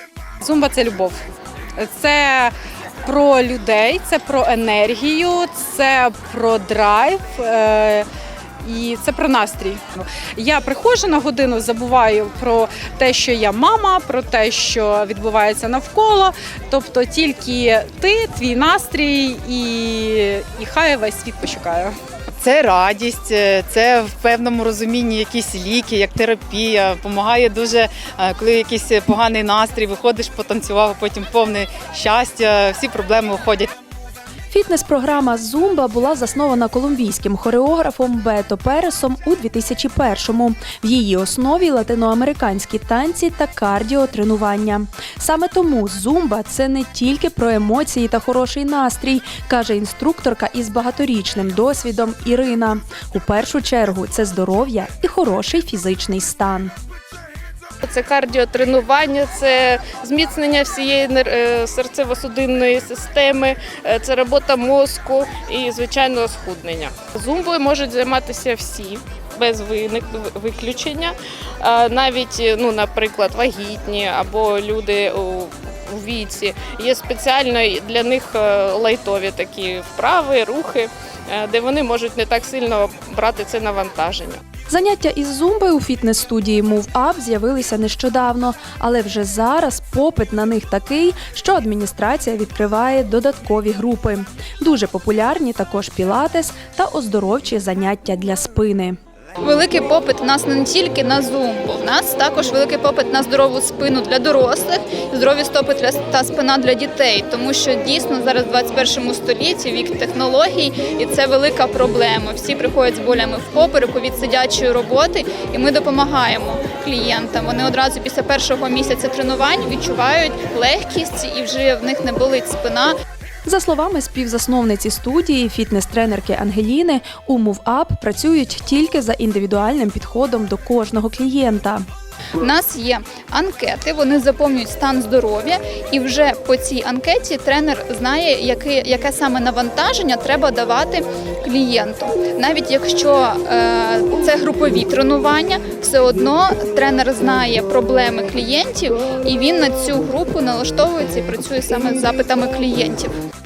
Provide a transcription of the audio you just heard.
Зумба це любов. Це про людей, це про енергію, це про драйв. е, І це про настрій. Я приходжу на годину, забуваю про те, що я мама, про те, що відбувається навколо. Тобто тільки ти, твій настрій, і, і хай весь світ почекає. Це радість, е, це в певному розумінні якісь ліки, як терапія. Помагає дуже, е, коли якийсь поганий настрій, виходиш, потанцював, потім повне щастя, всі проблеми уходять. Фітнес-програма Зумба була заснована колумбійським хореографом Бето Пересом у 2001-му. В її основі латиноамериканські танці та кардіотренування. Саме тому зумба це не тільки про емоції та хороший настрій, каже інструкторка із багаторічним досвідом Ірина. У першу чергу це здоров'я і хороший фізичний стан. Це кардіотренування, це зміцнення всієї е, серцево-судинної системи, е, це робота мозку і, звичайно, схуднення. Зумбою можуть займатися всі. Без виключення, навіть, е, ну, наприклад, вагітні або люди у, віці. Є спеціально для них лайтові такі вправи, рухи, де вони можуть не так сильно брати це навантаження. Заняття із зумби у фітнес-студії Move Up з'явилися нещодавно, але вже зараз попит на них такий, що адміністрація відкриває додаткові групи. Дуже популярні також пілатес та оздоровчі заняття для спини. Великий попит у нас не тільки на зумбу, в нас також великий попит на здорову спину для дорослих, здорові стопи та спина для дітей, тому що дійсно зараз в 21 столітті вік технологій, і це велика проблема. Всі приходять з болями в попереку від сидячої роботи, і ми допомагаємо клієнтам. Вони одразу після першого місяця тренувань відчувають легкість і вже в них не болить спина. За словами співзасновниці студії, фітнес-тренерки Ангеліни, у MoveUp працюють тільки за індивідуальним підходом до кожного клієнта. У нас є анкети, вони заповнюють стан здоров'я, і вже по цій анкеті тренер знає, яке, яке саме навантаження треба давати клієнту. Навіть якщо е, це групові тренування, все одно тренер знає проблеми клієнтів, і він на цю групу налаштовується і працює саме з запитами клієнтів.